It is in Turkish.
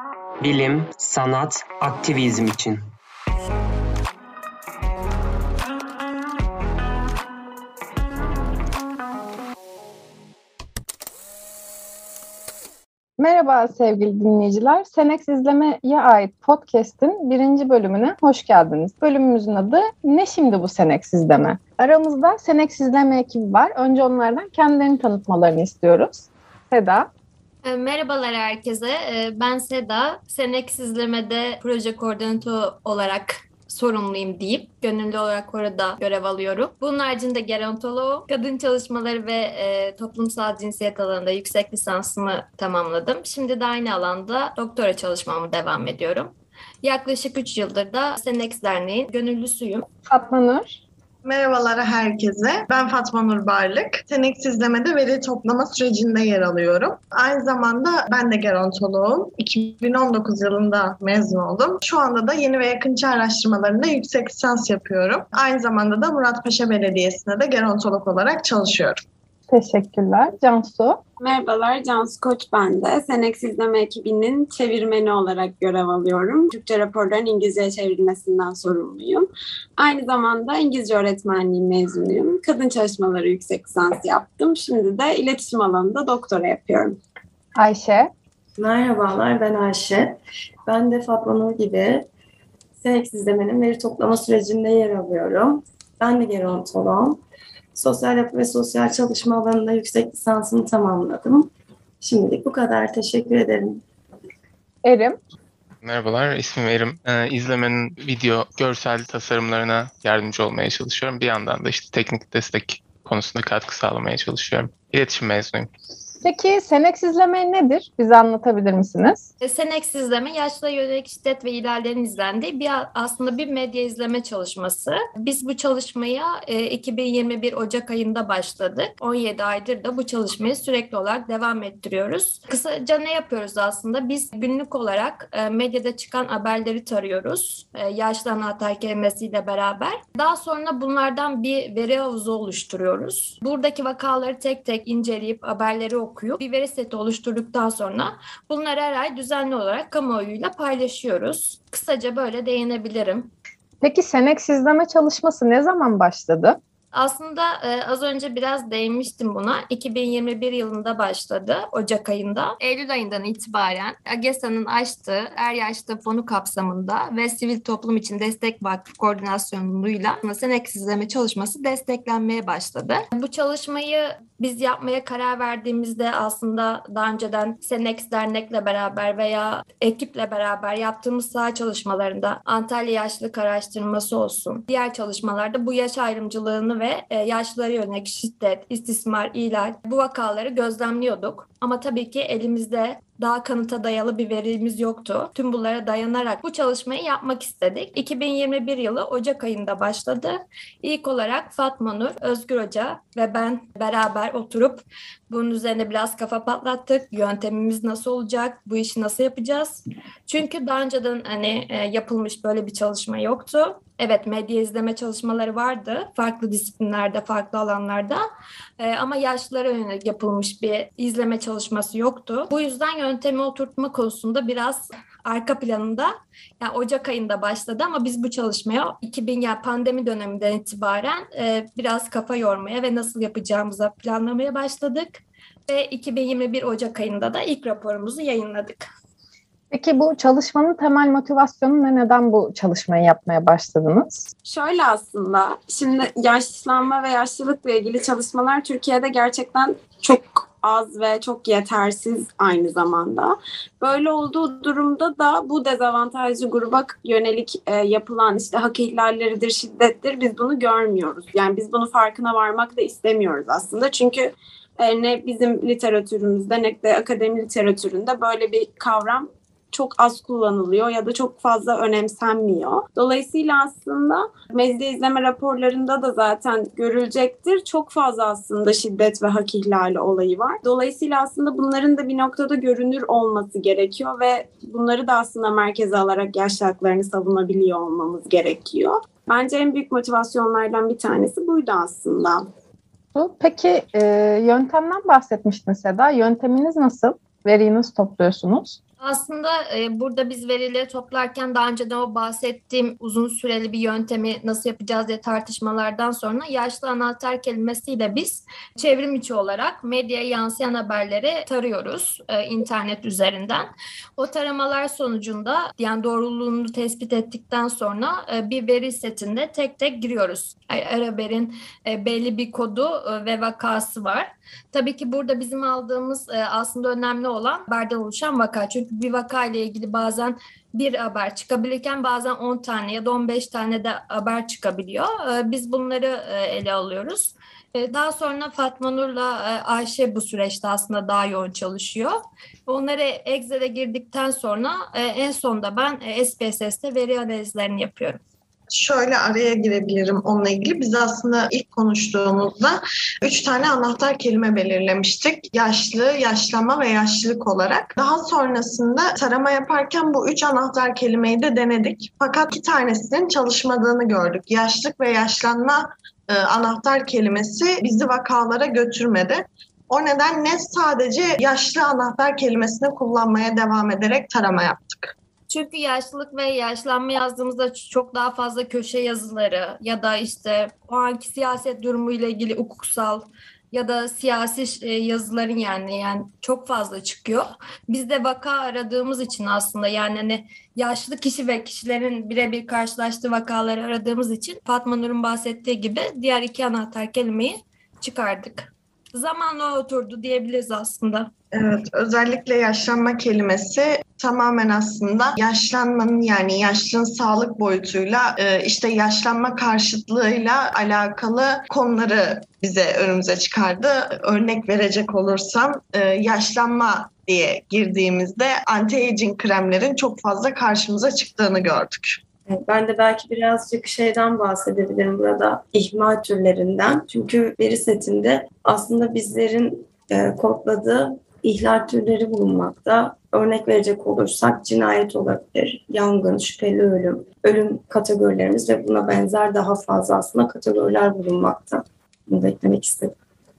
Bilim, sanat, aktivizm için. Merhaba sevgili dinleyiciler. Senex İzleme'ye ait podcast'in birinci bölümüne hoş geldiniz. Bölümümüzün adı Ne Şimdi Bu Senex İzleme? Aramızda Senex İzleme ekibi var. Önce onlardan kendilerini tanıtmalarını istiyoruz. Seda. E, merhabalar herkese. E, ben Seda. Senex İzleme'de proje koordinatörü olarak sorumluyum deyip gönüllü olarak orada görev alıyorum. Bunun haricinde gerontoloğum, kadın çalışmaları ve e, toplumsal cinsiyet alanında yüksek lisansımı tamamladım. Şimdi de aynı alanda doktora çalışmamı devam ediyorum. Yaklaşık 3 yıldır da Senex Derneği'nin gönüllüsüyüm. Fatma Nur. Merhabalar herkese. Ben Fatma Nur Barlık. Tenek izlemede veri toplama sürecinde yer alıyorum. Aynı zamanda ben de gerontoloğum. 2019 yılında mezun oldum. Şu anda da yeni ve yakınçı araştırmalarında yüksek lisans yapıyorum. Aynı zamanda da Muratpaşa Belediyesi'nde de gerontolog olarak çalışıyorum. Teşekkürler. Cansu. Merhabalar, Cansu Koç ben de. Senex İzleme ekibinin çevirmeni olarak görev alıyorum. Türkçe raporların İngilizceye çevrilmesinden sorumluyum. Aynı zamanda İngilizce öğretmenliği mezunuyum. Kadın çalışmaları yüksek lisans yaptım. Şimdi de iletişim alanında doktora yapıyorum. Ayşe. Merhabalar, ben Ayşe. Ben de Fatma Nur gibi Senex İzleme'nin veri toplama sürecinde yer alıyorum. Ben de gerontoloğum. Sosyal yapı ve sosyal çalışma alanında yüksek lisansımı tamamladım. Şimdilik bu kadar. Teşekkür ederim. Erim. Merhabalar, ismim Erim. Ee, izlemenin video, görsel tasarımlarına yardımcı olmaya çalışıyorum. Bir yandan da işte teknik destek konusunda katkı sağlamaya çalışıyorum. İletişim mezunuyum. Peki Senex izleme nedir? Bize anlatabilir misiniz? E, Senex izleme yaşlıya yönelik şiddet ve ihlallerin izlendiği bir aslında bir medya izleme çalışması. Biz bu çalışmaya e, 2021 Ocak ayında başladık. 17 aydır da bu çalışmayı sürekli olarak devam ettiriyoruz. Kısaca ne yapıyoruz aslında? Biz günlük olarak e, medyada çıkan haberleri tarıyoruz. E, yaşlı anahtar kelimesiyle beraber. Daha sonra bunlardan bir veri havuzu oluşturuyoruz. Buradaki vakaları tek tek inceleyip haberleri okuyup bir veri seti oluşturduktan sonra bunları her ay düzenli olarak kamuoyuyla paylaşıyoruz. Kısaca böyle değinebilirim. Peki Senex izleme çalışması ne zaman başladı? Aslında e, az önce biraz değinmiştim buna. 2021 yılında başladı Ocak ayında. Eylül ayından itibaren AGESA'nın açtığı Er Yaşta Fonu kapsamında ve Sivil Toplum için Destek Vakfı koordinasyonuyla Senex izleme çalışması desteklenmeye başladı. Bu çalışmayı biz yapmaya karar verdiğimizde aslında daha önceden Senex Dernek'le beraber veya ekiple beraber yaptığımız saha çalışmalarında Antalya Yaşlılık Araştırması olsun, diğer çalışmalarda bu yaş ayrımcılığını ve e, yaşlılara yönelik şiddet, istismar, ihlal bu vakaları gözlemliyorduk. Ama tabii ki elimizde daha kanıta dayalı bir verimiz yoktu. Tüm bunlara dayanarak bu çalışmayı yapmak istedik. 2021 yılı Ocak ayında başladı. İlk olarak Fatma Nur, Özgür Hoca ve ben beraber oturup bunun üzerine biraz kafa patlattık. Yöntemimiz nasıl olacak? Bu işi nasıl yapacağız? Çünkü daha önceden hani e, yapılmış böyle bir çalışma yoktu. Evet medya izleme çalışmaları vardı. Farklı disiplinlerde, farklı alanlarda. E, ama yaşlılara yönelik yapılmış bir izleme çalışması yoktu. Bu yüzden yöntemi oturtma konusunda biraz arka planında yani Ocak ayında başladı ama biz bu çalışmaya 2000 yani pandemi döneminden itibaren e, biraz kafa yormaya ve nasıl yapacağımıza planlamaya başladık ve 2021 Ocak ayında da ilk raporumuzu yayınladık. Peki bu çalışmanın temel motivasyonu ne? Neden bu çalışmayı yapmaya başladınız? Şöyle aslında, şimdi yaşlanma ve yaşlılıkla ilgili çalışmalar Türkiye'de gerçekten çok az ve çok yetersiz aynı zamanda. Böyle olduğu durumda da bu dezavantajlı gruba yönelik e, yapılan işte hak ihlalleridir, şiddettir biz bunu görmüyoruz. Yani biz bunu farkına varmak da istemiyoruz aslında. Çünkü e, ne bizim literatürümüzde ne de akademi literatüründe böyle bir kavram çok az kullanılıyor ya da çok fazla önemsenmiyor. Dolayısıyla aslında medya izleme raporlarında da zaten görülecektir. Çok fazla aslında şiddet ve hak ihlali olayı var. Dolayısıyla aslında bunların da bir noktada görünür olması gerekiyor ve bunları da aslında merkeze alarak yaş haklarını savunabiliyor olmamız gerekiyor. Bence en büyük motivasyonlardan bir tanesi buydu aslında. Peki e, yöntemden bahsetmiştin Seda. Yönteminiz nasıl? Veriyi nasıl topluyorsunuz? Aslında e, burada biz verileri toplarken daha önce de o bahsettiğim uzun süreli bir yöntemi nasıl yapacağız diye tartışmalardan sonra yaşlı anahtar kelimesiyle biz çevrim içi olarak medyaya yansıyan haberleri tarıyoruz e, internet üzerinden. O taramalar sonucunda yani doğruluğunu tespit ettikten sonra e, bir veri setinde tek tek giriyoruz. Her haberin e, belli bir kodu e, ve vakası var. Tabii ki burada bizim aldığımız e, aslında önemli olan haberden oluşan vaka. Çünkü bir vaka ile ilgili bazen bir haber çıkabilirken bazen 10 tane ya da 15 tane de haber çıkabiliyor. E, biz bunları e, ele alıyoruz. Daha sonra Fatma Nur'la Ayşe bu süreçte aslında daha yoğun çalışıyor. Onları Excel'e girdikten sonra en sonda ben SPSS'te veri analizlerini yapıyorum şöyle araya girebilirim onunla ilgili. Biz aslında ilk konuştuğumuzda üç tane anahtar kelime belirlemiştik. Yaşlı, yaşlanma ve yaşlılık olarak. Daha sonrasında tarama yaparken bu üç anahtar kelimeyi de denedik. Fakat iki tanesinin çalışmadığını gördük. Yaşlık ve yaşlanma e, anahtar kelimesi bizi vakalara götürmedi. O nedenle sadece yaşlı anahtar kelimesini kullanmaya devam ederek tarama yaptık. Çünkü yaşlılık ve yaşlanma yazdığımızda çok daha fazla köşe yazıları ya da işte o anki siyaset durumuyla ilgili hukuksal ya da siyasi e, yazıların yani yani çok fazla çıkıyor. Biz de vaka aradığımız için aslında yani hani yaşlı kişi ve kişilerin birebir karşılaştığı vakaları aradığımız için Fatma Nur'un bahsettiği gibi diğer iki anahtar kelimeyi çıkardık. Zamanla oturdu diyebiliriz aslında. Evet, özellikle yaşlanma kelimesi tamamen aslında yaşlanmanın yani yaşlının sağlık boyutuyla e, işte yaşlanma karşıtlığıyla alakalı konuları bize önümüze çıkardı. Örnek verecek olursam e, yaşlanma diye girdiğimizde anti-aging kremlerin çok fazla karşımıza çıktığını gördük. Ben de belki birazcık şeyden bahsedebilirim burada, ihmal türlerinden. Çünkü veri setinde aslında bizlerin e, kodladığı ihlal türleri bulunmakta. Örnek verecek olursak cinayet olabilir, yangın, şüpheli ölüm, ölüm kategorilerimiz ve buna benzer daha fazla aslında kategoriler bulunmakta. Bunu da eklemek istedim